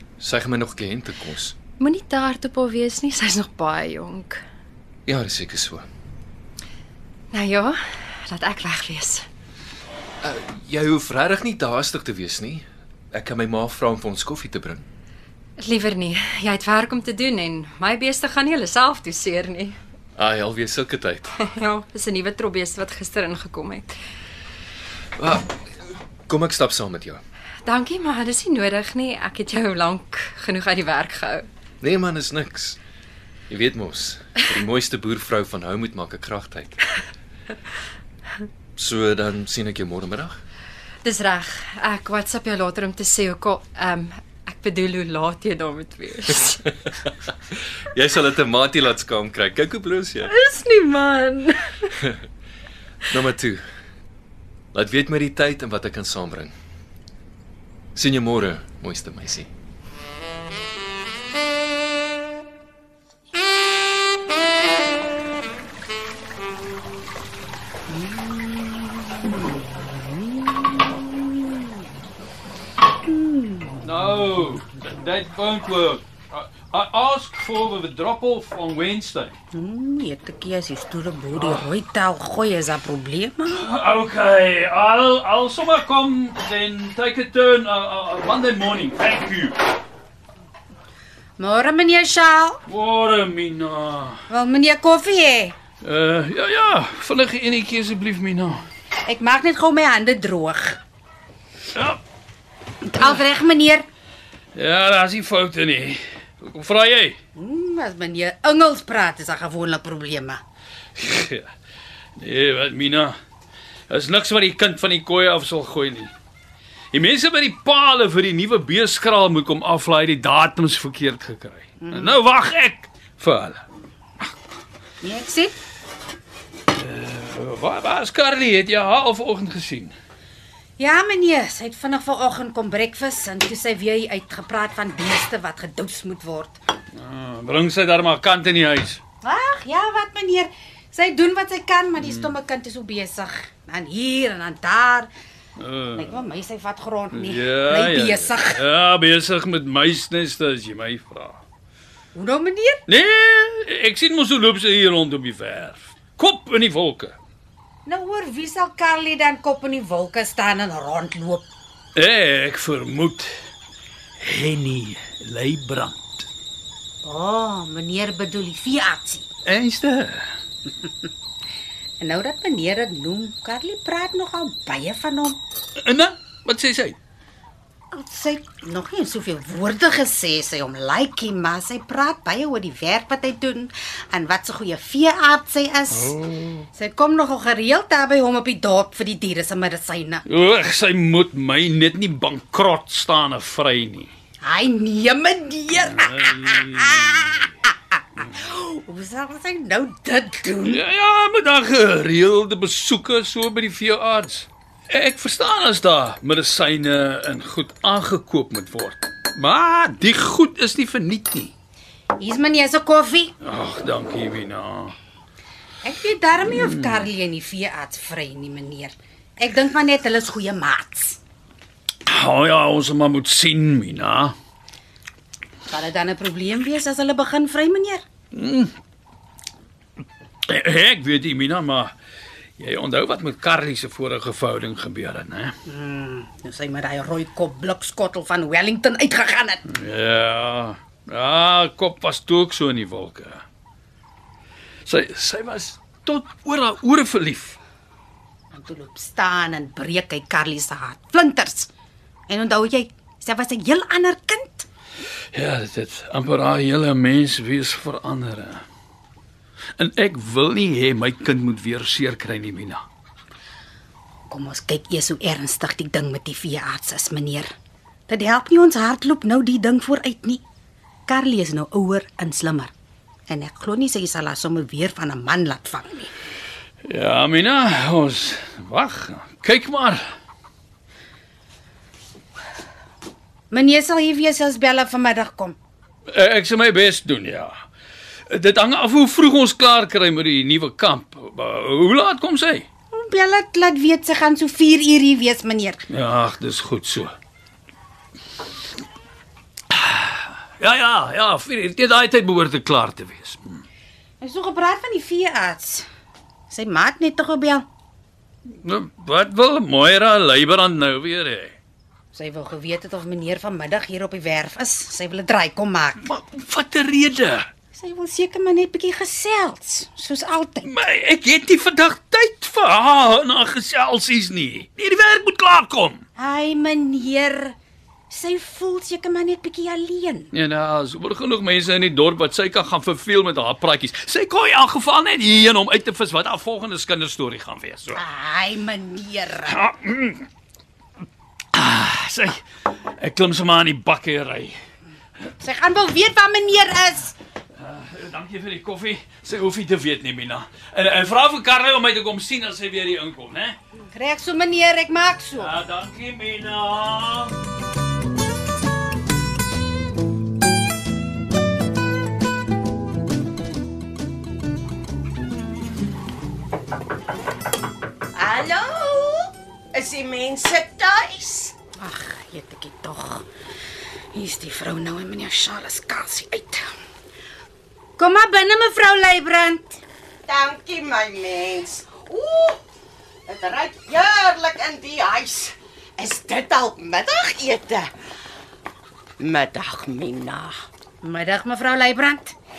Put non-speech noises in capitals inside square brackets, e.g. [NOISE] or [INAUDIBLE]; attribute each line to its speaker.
Speaker 1: Sy gaan my nog kliënte kos.
Speaker 2: Moenie te hard op haar wees nie, sy's nog baie jonk.
Speaker 1: Ja, dis seker so.
Speaker 2: Nou ja, laat ek weg wees.
Speaker 1: Jy hoef regtig nie te haastig te wees nie. Ek kan my ma vra om vir ons koffie te bring.
Speaker 2: Liewer nie. Jy het werk om te doen en my beeste gaan nie hulle self toeseer nie.
Speaker 1: Ai, alweer sulke tyd.
Speaker 2: [LAUGHS] Ja, dis 'n nuwe trobbeeste wat gister ingekom het.
Speaker 1: Ah, Kom ek stap saam met jou.
Speaker 2: Dankie, maar dis nie nodig nie. Ek het jou lank genoeg uit die werk gehou.
Speaker 1: Nee man, is niks. Jy weet mos, vir die mooiste boervrou van hou moet maak 'n kragtyd. So dan sien ek jou môre middag.
Speaker 2: Dis reg. Ek WhatsApp jou later om te sê hoe kom ehm um, ek bedoel hoe laat jy daar moet [LAUGHS] wees.
Speaker 1: Jy sal dit 'n maatie laat skaam kry. Kyk hoe bloos jy.
Speaker 2: Dis nie man.
Speaker 1: Nommer 2. Laat weet my die tyd en wat ek kan saambring. Sien jou môre, mooiste meisie.
Speaker 3: No, that won't work. I, I asked for the drop off on Wednesday.
Speaker 4: Hmm, etekie as jy stoere body rooi tel gooi is 'n probleem. maar.
Speaker 3: Okay, I'll I'll somewhere come then take a turn uh, uh, Monday morning. Thank you.
Speaker 4: Môre meneer Shaal,
Speaker 3: Môre Mina.
Speaker 4: wil meneer koffie hê?
Speaker 3: Uh ja ja, vinnig enetjie asseblief Mina.
Speaker 4: Ek maak net gou my hande droog.
Speaker 3: Ja.
Speaker 4: Alreg meneer.
Speaker 3: Ja, daar's nie foute nie. Kom vra jy.
Speaker 4: Hmm, as meneer Engels praat is daar gewoonlik probleme.
Speaker 3: ja. Nee, wat Mina. Is niks wat die kind van die koei af sal gooi nie. Die mense by die palle vir die nuwe beeskraal moet kom aflaai die datums verkeerd gekry. Mm -hmm. Nou wag ek vir hulle.
Speaker 4: Nee, ek sê
Speaker 3: Waar waar is Carly? Het jy haar al vanoggend gesien?
Speaker 4: Ja meneer, sy het vinnig vanoggend kom breakfast en toe sy weer uitgepraat van beeste wat gedous moet word.
Speaker 3: Ah, Bring sy daar maar kant in die huis.
Speaker 4: Ag, ja, wat meneer? Sy doen wat sy kan, maar die
Speaker 3: Hmm.
Speaker 4: stomme kind is so besig. Dan hier en dan daar.
Speaker 3: Uh,
Speaker 4: Lyk vir my sy vat grond nie.
Speaker 3: ja,
Speaker 4: Bly
Speaker 3: ja,
Speaker 4: Nee, besig.
Speaker 3: Ja, besig met muisneste as jy my vra.
Speaker 4: Hoe nou meneer?
Speaker 3: Nee, ek sien mos hoe loop sy hier rond op die werf. Kop in die wolke.
Speaker 4: Nou oor wie sal Carly dan kop in die wolke staan en rondloop?
Speaker 3: Ek vermoed Henny Leibrand.
Speaker 4: O, oh, meneer bedoel die veeartsie.
Speaker 3: Eenste.
Speaker 4: En nou dat meneer dit noem, Carly praat nogal baie van hom.
Speaker 3: En dan, wat sê sy?
Speaker 4: Al Sy het nog nie soveel woorde gesê sy hom like hom, maar sy praat baie oor die werk wat hy doen en wat 'n goeie veearts sy is. Oh. Sy kom nogal gereeld daar by hom op die dorp vir die diere se medisyne.
Speaker 3: Oeg, sy moet my net nie bankrot staan en vry nie.
Speaker 4: Hy neem meneer. Hoe sal sy nou dit doen?
Speaker 3: Ja, ja, maar dan gereelde besoeke so by die veearts. Ek verstaan as daar medisyne en goed aangekoop moet word. Maar die goed is nie verniet nie.
Speaker 4: Hier's meneer se koffie.
Speaker 3: Ag, dankie Wina.
Speaker 4: Ek weet darm nie of Carly en die veearts vry nie, meneer. Ek dink maar net hulle is goeie maats.
Speaker 3: O oh, ja, ons moet maar moet sien, Mina.
Speaker 4: Sal dit dan 'n probleem wees as hulle begin vry, meneer?
Speaker 3: E- Ek weet nie, Mina, maar jy onthou wat met Carly se vorige verhouding gebeur het, né?
Speaker 4: Nou sy met daai rooi kop blikskottel van Wellington uitgegaan het.
Speaker 3: Ja. Ja, kop was toe ook so in die wolke. Sy sy was tot oor haar ore verlief.
Speaker 4: En toe loop staan en breek hy Carly se hart. Flinters. En onthou jy, sy was 'n heel ander kind.
Speaker 3: Ja, dit het amper haar hele mens wees verander. hè. En ek wil nie hê my kind moet weer seer kry nie, Mina.
Speaker 4: Kom ons kyk eers hoe ernstig die ding met die veearts is, meneer. Dit help nie ons hardloop nou die ding vooruit nie. Carly is nou ouer en slimmer. En ek glo nie sy sal haar sommer weer van 'n man laat vang nie.
Speaker 3: Ja, Mina, ons wag. Kyk maar.
Speaker 4: Meneer sal hier wees as Bella vanmiddag kom.
Speaker 3: E, Ek sal my bes doen, ja. Dit hang af hoe vroeg ons klaar kry met die nuwe kamp. Hoe laat kom sy?
Speaker 4: Bella het laat weet sy gaan so 4 uur hier wees, meneer.
Speaker 3: Ja, ag, dis goed so. Ja ja, ja, vir dit daai tyd behoort te klaar te wees. Hm.
Speaker 4: Ek so gepraat van die veearts. Sy maat net tog gebel.
Speaker 3: Nou, wat wil Moira Leibrand nou weer hê?
Speaker 4: Sy wou geweet het of meneer vanmiddag hier op die werf is. Sy wil 'n draai kom maak.
Speaker 3: Maar wat 'n rede?
Speaker 4: Sy wil seker maar net bietjie gesels, soos altyd.
Speaker 3: Maar ek het nie vandag tyd vir haar en haar geselsies nie. Hierdie werk moet klaar kom.
Speaker 4: Ai meneer, sy voel seker maar net bietjie alleen.
Speaker 3: Ja, nou, is oor genoeg mense in die dorp wat sy kan gaan verveel met haar praatjies. Sy kon in elk geval net hierheen om uit te vis wat haar volgende kinderstorie gaan wees. So.
Speaker 4: Ai meneer.
Speaker 3: Ah, mm. Ah, Sy ek klim sommer aan die bakkery.
Speaker 4: Sy gaan wel weet waar meneer is.
Speaker 3: Eh, Dankie vir die koffie. Sy hoef nie te weet nie, Mina. En, en vra vir Karla om my te kom sien as sy weer hier inkom, né?
Speaker 4: Kry ek so meneer, ek maak so.
Speaker 3: Ja, dankie, Mina.
Speaker 5: Hallo. Is die mense tuis?
Speaker 4: Ag, weet ek dit tog. Hier's die vrou nou en meneer Charles Kassie uit. Kom maar binne mevrou Leibrand.
Speaker 5: Dankie my mens. Ooh. Dit ruik heerlik in die huis. Is dit al middagete? Middag Mina.
Speaker 4: Middag mevrou Leibrand.